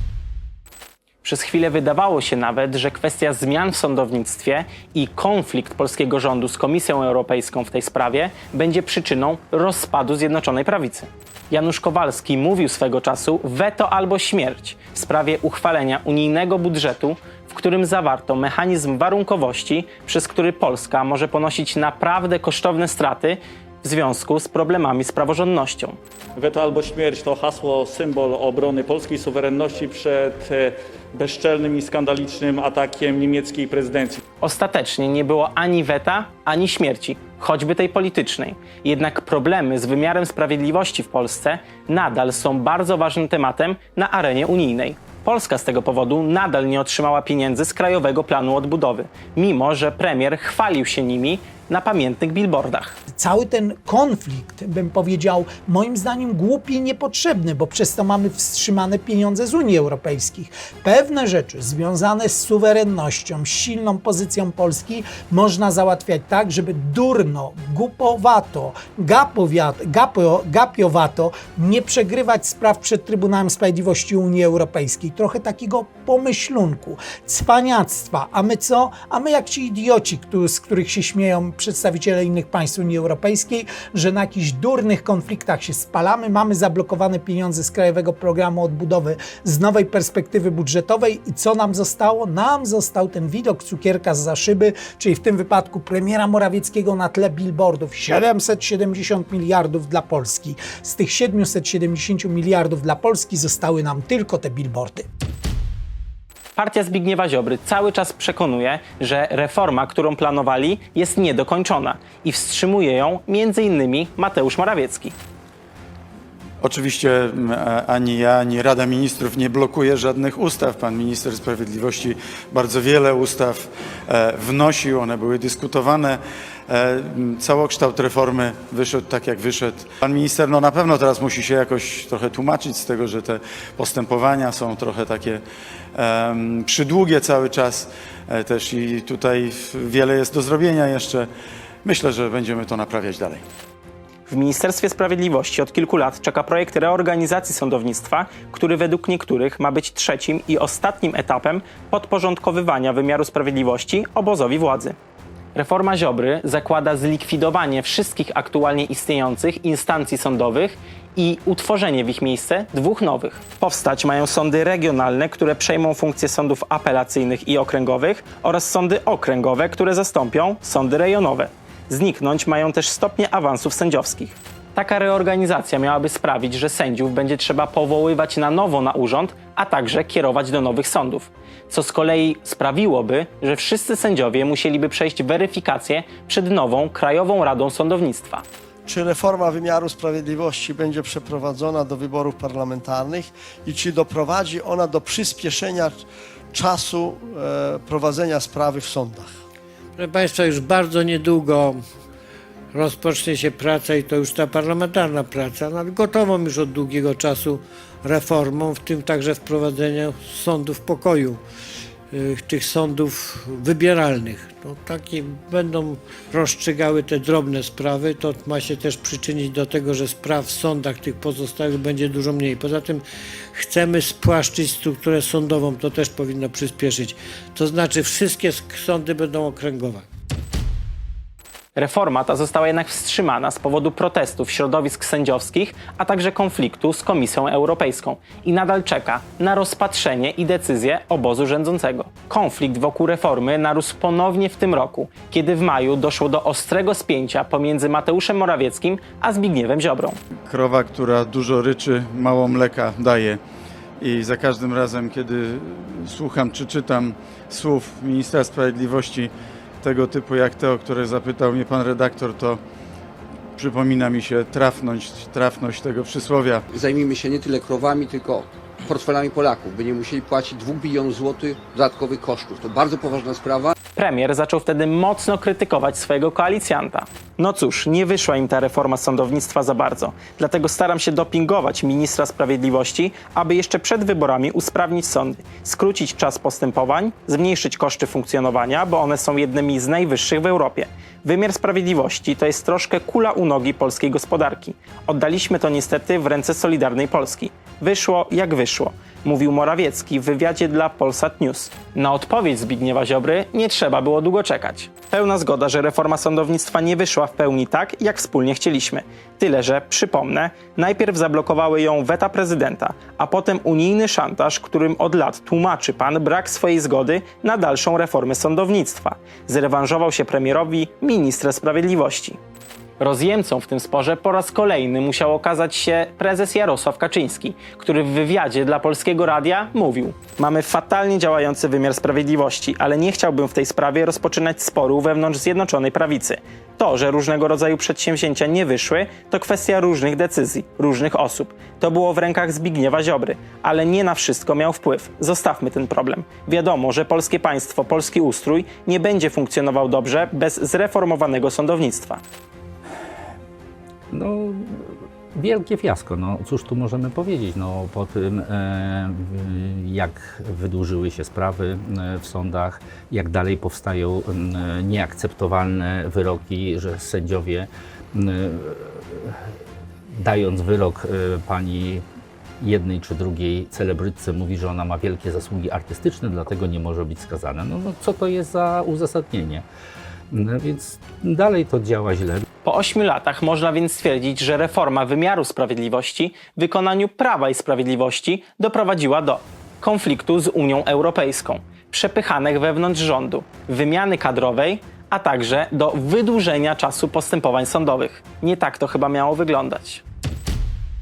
Przez chwilę wydawało się nawet, że kwestia zmian w sądownictwie i konflikt polskiego rządu z Komisją Europejską w tej sprawie będzie przyczyną rozpadu Zjednoczonej Prawicy. Janusz Kowalski mówił swego czasu weto albo śmierć w sprawie uchwalenia unijnego budżetu, w którym zawarto mechanizm warunkowości, przez który Polska może ponosić naprawdę kosztowne straty w związku z problemami z praworządnością. Weto albo śmierć to hasło, symbol obrony polskiej suwerenności przed e, bezczelnym i skandalicznym atakiem niemieckiej prezydencji. Ostatecznie nie było ani weta, ani śmierci, choćby tej politycznej. Jednak problemy z wymiarem sprawiedliwości w Polsce nadal są bardzo ważnym tematem na arenie unijnej. Polska z tego powodu nadal nie otrzymała pieniędzy z Krajowego Planu Odbudowy, mimo że premier chwalił się nimi na pamiętnych billboardach. cały ten konflikt, bym powiedział, moim zdaniem głupi i niepotrzebny, bo przez to mamy wstrzymane pieniądze z Unii Europejskich. Pewne rzeczy związane z suwerennością, silną pozycją Polski można załatwiać tak, żeby durno, głupowato, gapowiat, gapo, gapiowato nie przegrywać spraw przed Trybunałem Sprawiedliwości Unii Europejskiej. Trochę takiego pomyślunku, cwaniactwa. A my co? A my jak ci idioci, z których się śmieją przedstawiciele innych państw Unii Europejskiej, że na jakichś durnych konfliktach się spalamy, mamy zablokowane pieniądze z Krajowego Programu Odbudowy, z nowej perspektywy budżetowej i co nam zostało? Nam został ten widok cukierka z za szyby, czyli w tym wypadku premiera Morawieckiego na tle billboardów 770 miliardów dla Polski. Z tych 770 miliardów dla Polski zostały nam tylko te billboardy. Partia Zbigniewa Ziobry cały czas przekonuje, że reforma, którą planowali, jest niedokończona i wstrzymuje ją m.in. Mateusz Morawiecki. Oczywiście m, a- ani ja, ani Rada Ministrów nie blokuje żadnych ustaw. Pan minister sprawiedliwości bardzo wiele ustaw e, wnosił, one były dyskutowane. E, całokształt reformy wyszedł tak, jak wyszedł. Pan minister no, na pewno teraz musi się jakoś trochę tłumaczyć z tego, że te postępowania są trochę takie em, przydługie cały czas e, też i tutaj wiele jest do zrobienia jeszcze. Myślę, że będziemy to naprawiać dalej. W Ministerstwie Sprawiedliwości od kilku lat czeka projekt reorganizacji sądownictwa, który według niektórych ma być trzecim i ostatnim etapem podporządkowywania wymiaru sprawiedliwości obozowi władzy. Reforma Ziobry zakłada zlikwidowanie wszystkich aktualnie istniejących instancji sądowych i utworzenie w ich miejsce dwóch nowych. Powstać mają sądy regionalne, które przejmą funkcje sądów apelacyjnych i okręgowych oraz sądy okręgowe, które zastąpią sądy rejonowe. Zniknąć mają też stopnie awansów sędziowskich. Taka reorganizacja miałaby sprawić, że sędziów będzie trzeba powoływać na nowo na urząd, a także kierować do nowych sądów. Co z kolei sprawiłoby, że wszyscy sędziowie musieliby przejść weryfikację przed nową Krajową Radą Sądownictwa. czy reforma wymiaru sprawiedliwości będzie przeprowadzona do wyborów parlamentarnych i czy doprowadzi ona do przyspieszenia czasu e, prowadzenia sprawy w sądach. Proszę Państwa, już bardzo niedługo rozpocznie się praca i to już ta parlamentarna praca nad gotową już od długiego czasu reformą, w tym także wprowadzeniu sądów pokoju, y, tych sądów wybieralnych. No, takie będą rozstrzygały te drobne sprawy, to ma się też przyczynić do tego, że spraw w sądach tych pozostałych będzie dużo mniej. Poza tym chcemy spłaszczyć strukturę sądową, to też powinno przyspieszyć. To znaczy wszystkie sądy będą okręgowe. Reforma ta została jednak wstrzymana z powodu protestów środowisk sędziowskich, a także konfliktu z Komisją Europejską i nadal czeka na rozpatrzenie i decyzję obozu rządzącego. Konflikt wokół reformy narósł ponownie w tym roku, kiedy w maju doszło do ostrego spięcia pomiędzy Mateuszem Morawieckim a Zbigniewem Ziobrą. krowa, która dużo ryczy, mało mleka daje. I za każdym razem, kiedy słucham czy czytam słów ministra sprawiedliwości tego typu jak te, o które zapytał mnie pan redaktor, to przypomina mi się trafność, trafność tego przysłowia. zajmijmy się nie tyle krowami, tylko portfelami Polaków, by nie musieli płacić 2 bilionów złotych dodatkowych kosztów. To bardzo poważna sprawa. Premier zaczął wtedy mocno krytykować swojego koalicjanta. No cóż, nie wyszła im ta reforma sądownictwa za bardzo. Dlatego staram się dopingować ministra sprawiedliwości, aby jeszcze przed wyborami usprawnić sądy, skrócić czas postępowań, zmniejszyć koszty funkcjonowania, bo one są jednymi z najwyższych w Europie. Wymiar sprawiedliwości to jest troszkę kula u nogi polskiej gospodarki. Oddaliśmy to niestety w ręce Solidarnej Polski. Wyszło jak wyszło, mówił Morawiecki w wywiadzie dla Polsat News. Na odpowiedź Zbigniewa Ziobry nie trzeba było długo czekać. Pełna zgoda, że reforma sądownictwa nie wyszła w pełni tak, jak wspólnie chcieliśmy. Tyle, że, przypomnę, najpierw zablokowały ją weta prezydenta, a potem unijny szantaż, którym od lat tłumaczy pan brak swojej zgody na dalszą reformę sądownictwa. Zrewanżował się premierowi minister sprawiedliwości. Rozjemcą w tym sporze po raz kolejny musiał okazać się prezes Jarosław Kaczyński, który w wywiadzie dla Polskiego Radia mówił: Mamy fatalnie działający wymiar sprawiedliwości, ale nie chciałbym w tej sprawie rozpoczynać sporu wewnątrz Zjednoczonej Prawicy. To, że różnego rodzaju przedsięwzięcia nie wyszły, to kwestia różnych decyzji, różnych osób. To było w rękach Zbigniewa Ziobry, ale nie na wszystko miał wpływ. Zostawmy ten problem. Wiadomo, że polskie państwo, polski ustrój nie będzie funkcjonował dobrze bez zreformowanego sądownictwa. No, wielkie fiasko. No, cóż tu możemy powiedzieć? No, po tym, e, jak wydłużyły się sprawy e, w sądach, jak dalej powstają nieakceptowalne wyroki, że sędziowie, e, dając wyrok e, pani jednej czy drugiej celebrytce mówi, że ona ma wielkie zasługi artystyczne, dlatego nie może być skazana. No, no co to jest za uzasadnienie? No, więc dalej to działa źle. Po ośmiu latach można więc stwierdzić, że reforma wymiaru sprawiedliwości w wykonaniu Prawa i Sprawiedliwości doprowadziła do konfliktu z Unią Europejską, przepychanek wewnątrz rządu, wymiany kadrowej, a także do wydłużenia czasu postępowań sądowych. Nie tak to chyba miało wyglądać.